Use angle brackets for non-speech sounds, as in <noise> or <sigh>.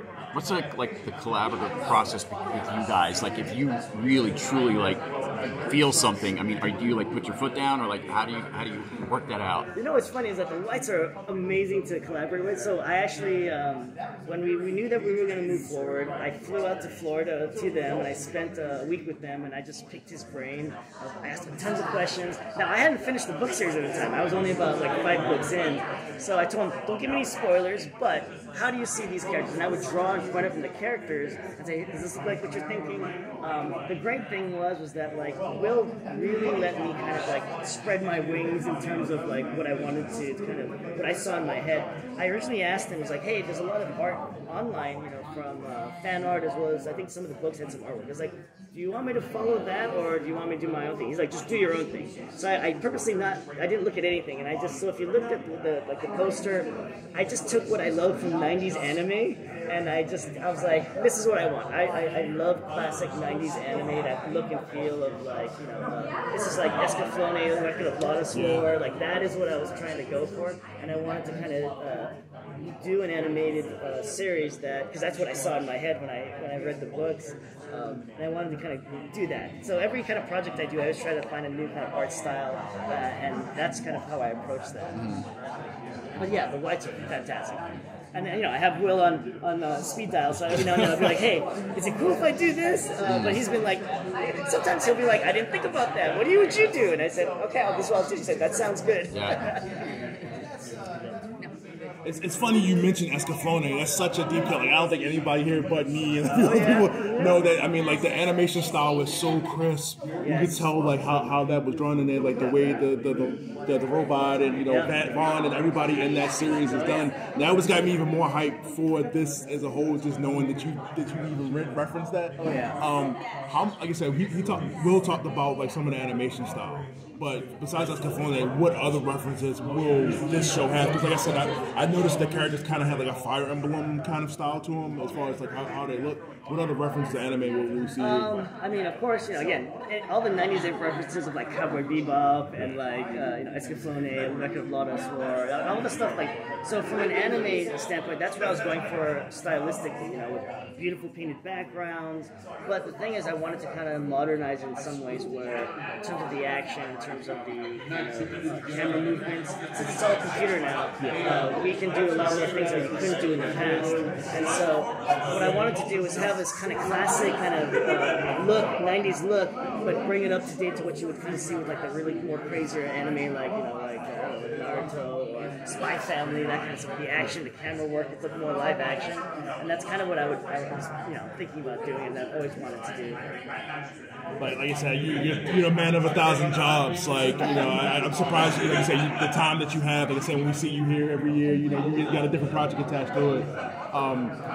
What's like like the collaborative process with you guys? Like, if you really truly like feel something, I mean, are do you like put your foot down, or like how do you how do you work that out? You know what's funny is that the Whites are amazing to collaborate with. So I actually, um, when we, we knew that we were going to move forward, I flew out to Florida to them and I spent a week with them and I just picked his brain. I asked him tons of questions. Now I hadn't finished the book series at the time. I was only about like five books in. So I told him, don't give me any spoilers, but how do you see these characters? And I would draw in front of him the characters and say, does this look like what you're thinking? Um, the great thing was was that like Will really let me kind of like spread my wings in terms of like what I wanted to kind of what I saw in my head. I originally asked him, was like, hey, there's a lot of art online, you know, from uh, fan art as well as I think some of the books had some artwork. It's like, do you want me to follow that or do you want me to do my own thing? He's like, just do your own thing. So I, I purposely not, I didn't look at anything, and I just so if you looked at the, the like the poster, I just took what I love from '90s anime, and I just I was like, this is what I want. I I, I love classic '90s anime, that look and feel of like you know, uh, this is like Escaflowne, Record of Lodoss War, like that is what I was trying to go for, and I wanted to kind of. Uh, do an animated uh, series that because that's what I saw in my head when I when I read the books, um, and I wanted to kind of do that. So every kind of project I do, I always try to find a new kind of art style, uh, and that's kind of how I approach that. But yeah, the whites are fantastic. And you know, I have Will on on uh, speed dial, so every now and then I'll be like, "Hey, is it cool if I do this?" Uh, but he's been like, sometimes he'll be like, "I didn't think about that. What do you would you do?" And I said, "Okay, I'll is what I'll do." He said, "That sounds good." It's, it's funny you mentioned Escaflowne. That's such a deep cut. Like I don't think anybody here but me and <laughs> Oh, yeah. people know that. I mean, like the animation style was so crisp. You could tell like how, how that was drawn in there, like the way the the, the, the, the robot and you know. Pat Vaughn and everybody in that series is done. That was got me even more hyped for this as a whole, just knowing that you that you even re- referenced that. Oh, yeah. Um, how like I said, he, he talked. Will talked about like some of the animation style. But besides Escaflowne, what other references will this show have? Because like I said, I, I noticed the characters kind of had like a fire emblem kind of style to them as far as like how, how they look. What other references to anime will we see? Um, I mean, of course, you know, again, all the '90s they have references of like Cowboy Bebop and like uh, you know Escaflowne, Record of Lodoss War, all the stuff like. So from an anime standpoint, that's what I was going for stylistically, you know, with beautiful painted backgrounds. But the thing is, I wanted to kind of modernize it in some ways, where in terms of the action, in terms of the you know, uh, camera movements, since it's all computer now, uh, we can do a lot of the things that we couldn't do in the past. And so, what I wanted to do was have this kind of classic kind of uh, look, 90s look, but bring it up to date to what you would kind of see with like a really more crazier anime, like you know, like uh, Naruto or Spy Family, that kind of stuff. The action, the camera work, it looked more live action, and that's kind of what I would, I was, you know, thinking about doing, and I've always wanted to do. like, like I said, you, you're, a man of a thousand jobs. Like, you know, I, I'm surprised, you know, like I say, the time that you have. Like I said, when we see you here every year, you know, you got a different project attached to it. Um,